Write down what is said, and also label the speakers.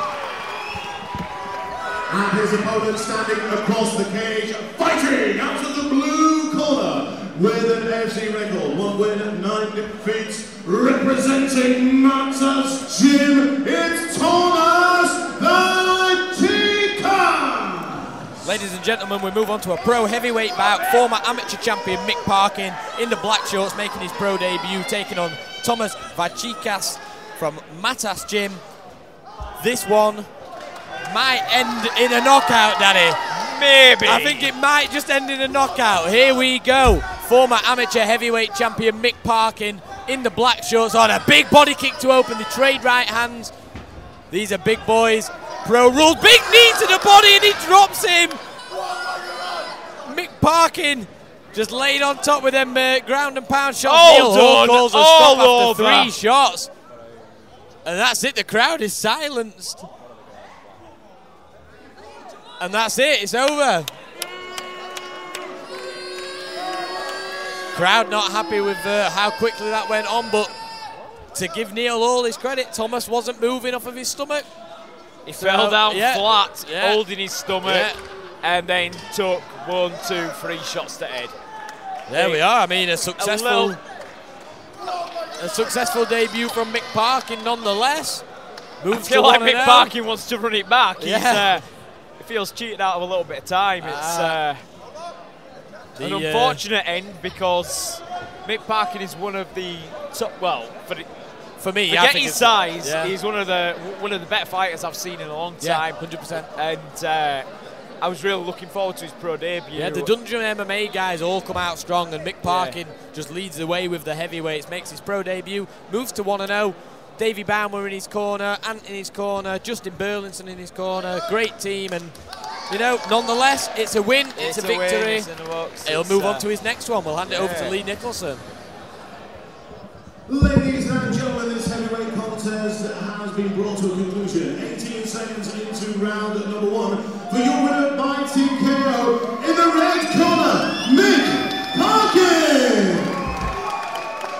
Speaker 1: And his opponent standing across the cage, fighting out of the blue corner with an AFC record, one win, nine defeats, representing Max's Gym, it's Thomas the!
Speaker 2: Ladies and gentlemen, we move on to a pro heavyweight bout. Former amateur champion Mick Parkin in the black shorts making his pro debut, taking on Tomas Vaicikas from Matas Gym. This one might end in a knockout, Daddy.
Speaker 3: Maybe.
Speaker 2: I think it might just end in a knockout. Here we go. Former amateur heavyweight champion Mick Parkin in the black shorts on a big body kick to open the trade right hands. These are big boys. Pro rules. Big knee to the body and he drops him. Mick Parkin just laid on top with them uh, ground and pound shots.
Speaker 3: All
Speaker 2: Neil Hall
Speaker 3: done,
Speaker 2: calls a stop after
Speaker 3: over.
Speaker 2: three shots. And that's it. The crowd is silenced. And that's it. It's over. Crowd not happy with uh, how quickly that went on, but to give Neil all his credit, Tomas wasn't moving off of his stomach.
Speaker 3: He
Speaker 2: So,
Speaker 3: fell down
Speaker 2: yeah,
Speaker 3: flat,
Speaker 2: yeah.
Speaker 3: holding his stomach,
Speaker 2: Yeah.
Speaker 3: and then took one, two, three shots to head.
Speaker 2: There we are. I mean, a
Speaker 3: A
Speaker 2: successful,
Speaker 3: little,
Speaker 2: a successful debut from Mick Parkin, nonetheless.
Speaker 3: I
Speaker 2: Moves
Speaker 3: feel
Speaker 2: to
Speaker 3: like Mick Parkin wants to run it back. He's,
Speaker 2: Yeah.
Speaker 3: uh, feels cheated out of a little bit of time. It's
Speaker 2: Ah.
Speaker 3: uh, an
Speaker 2: uh,
Speaker 3: unfortunate end because Mick Parkin is one of the top. Well, for the,
Speaker 2: For me, I
Speaker 3: forget
Speaker 2: think
Speaker 3: his size,
Speaker 2: yeah.
Speaker 3: he's one of the one of the better fighters I've seen in a long time.
Speaker 2: 100%.
Speaker 3: And uh, I was really looking forward to his pro debut.
Speaker 2: Yeah, the Dungeon MMA guys all come out strong, and Mick Parkin just leads the way with the heavyweights, makes his pro debut, moves to 1 0. Davey Baumer in his corner, Ant in his corner, Justin Burlinson in his corner. Great team, and you know, nonetheless, it's a win, it's, a
Speaker 3: win,
Speaker 2: victory.
Speaker 3: it's in the books,
Speaker 2: He'll move
Speaker 3: uh,
Speaker 2: on to his next one. We'll hand it over to. Lee Nicholson.
Speaker 1: Ladies and gentlemen, this heavyweight contest has been brought to a conclusion. 18 seconds into round number one. For your winner by TKO